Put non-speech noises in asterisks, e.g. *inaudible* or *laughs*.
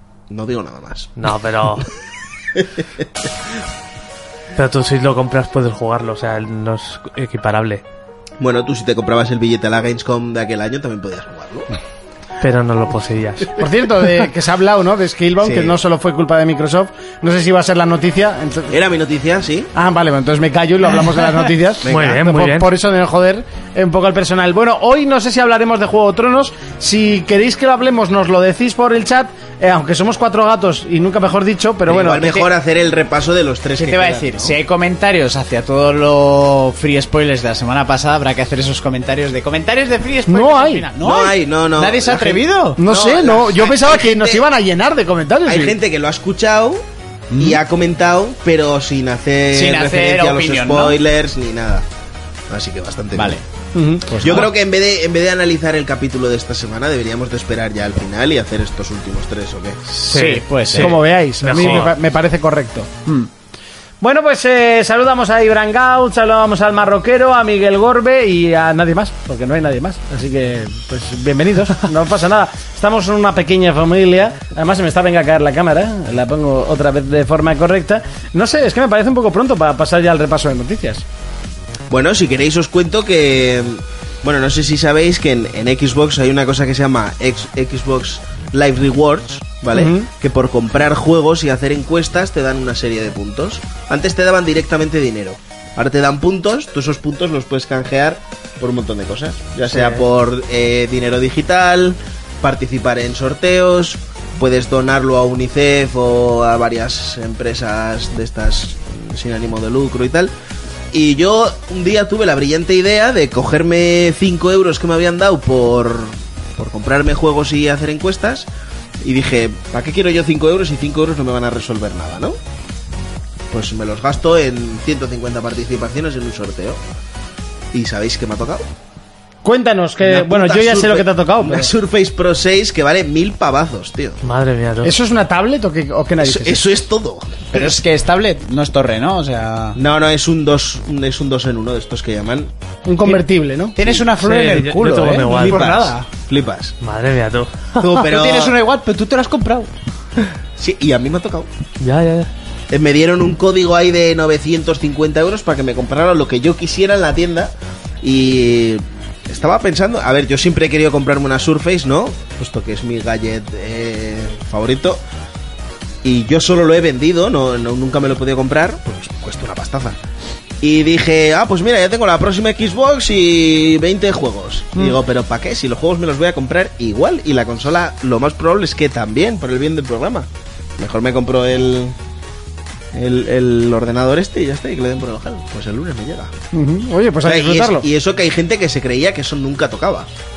No digo nada más. No, *laughs* pero... Pero tú si lo compras puedes jugarlo, o sea, no es equiparable. Bueno, tú si te comprabas el billete a la Gamescom de aquel año también podías *laughs* jugarlo. Pero no lo poseías. Por cierto, de, que se ha hablado, ¿no? De Scalebound, Sí. que no solo fue culpa de Microsoft. No sé si va a ser la noticia. ento- Era mi noticia, sí. Ah, vale, bueno, entonces me callo y lo hablamos de *laughs* las noticias. Muy bien, Por- muy bien. Por eso de no joder eh, un poco el personal. Bueno, hoy no sé si hablaremos de Juego de Tronos. Si queréis que lo hablemos, nos lo decís por el chat. eh, aunque somos cuatro gatos y nunca mejor dicho, pero bueno. Igual mejor hacer el repaso de los tres ¿Qué que te va a quedan, decir? ¿no? Si hay comentarios hacia todos los free spoilers de la semana pasada, habrá que hacer esos comentarios de comentarios de free spoilers. No al hay. final. No hay, no, no. Nadie se ha La gente- atrevido. No, No, sé, la- no, yo hay- pensaba hay que nos gente- iban a llenar de comentarios. Mm. Hay y- gente que lo ha escuchado y ha comentado, pero sin hacer, Sin hacer referencia opinión, a ¿no? los spoilers ni nada. Así que bastante. Vale. Ujú. Pues Yo nada. creo que en vez, de, en vez de analizar el capítulo de esta semana, deberíamos de esperar ya al final y hacer estos últimos tres, ¿o qué? Sí, Sí. pues sí. Como veáis, a mí Mejor. me, pa- me parece correcto. Mm. Bueno, pues eh, saludamos a Ibran Gaut, saludamos al marroquero, a Miguel Gorbe y a nadie más, porque no hay nadie más. Así que, pues bienvenidos, no pasa nada. Estamos en una pequeña familia. Además, se me está venga a caer la cámara, ¿eh? la pongo otra vez de forma correcta. No sé, es que me parece un poco pronto para pasar ya al repaso de noticias. Bueno, si queréis os cuento que... Bueno, no sé si sabéis que en, en Xbox hay una cosa que se llama X- Xbox Live Rewards, ¿vale? Ujú. Que por comprar juegos y hacer encuestas te dan una serie de puntos. Antes te daban directamente dinero. Ahora te dan puntos, tú esos puntos los puedes canjear por un montón de cosas. Ya sea por eh, dinero digital, participar en sorteos, puedes donarlo a UNICEF o a varias empresas de estas sin ánimo de lucro y tal. Y yo un día tuve la brillante idea de cogerme 5 euros que me habían dado por, por comprarme juegos y hacer encuestas. Y dije, ¿para qué quiero yo 5 euros si 5 euros no me van a resolver nada, no? Pues me los gasto en 150 participaciones en un sorteo. ¿Y sabéis qué me ha tocado? Cuéntanos, que Una bueno, puta yo ya sé Surfa- lo que te ha tocado. Una pero- Surface Pro 6 que vale mil pavazos, tío. Madre mía, tú. ¿Eso es una tablet o qué, o qué Eso, narices? eso es todo. Pero es que es tablet, no es torre, ¿no? O sea. No, no, es un 2 es un dos en uno de estos que llaman. Un convertible, ¿no? Tienes una flor Sí, en el yo- yo culo, tengo ¿eh? una No igual. por Flipas, nada. Flipas. Madre mía, tú. Tú, Pero... Ah. *laughs* pero... Tú tienes una igual, pero tú te la has comprado. Sí, y a mí me ha tocado. Ya, ya, ya. Eh, Me dieron un código ahí de 950 euros para que me comprara lo que yo quisiera en la tienda. Y estaba pensando, a ver, yo siempre he querido comprarme una Surface, ¿no? Puesto que es mi gadget eh, favorito. Y yo solo lo he vendido, no, no- nunca me lo he podido comprar, pues cuesta una pastaza. Y dije, ah, pues mira, ya tengo la próxima Xbox y 20 juegos. Y digo, pero ¿para qué? Si los juegos me los voy a comprar igual y la consola lo más probable es que también, por el bien del programa. Mejor me compro el, el, el ordenador este y ya está, y que le den por el ojal. Pues el lunes me llega. Ujú. Oye, pues O hay sea, que y es- disfrutarlo. y eso que hay gente que se creía que eso nunca tocaba.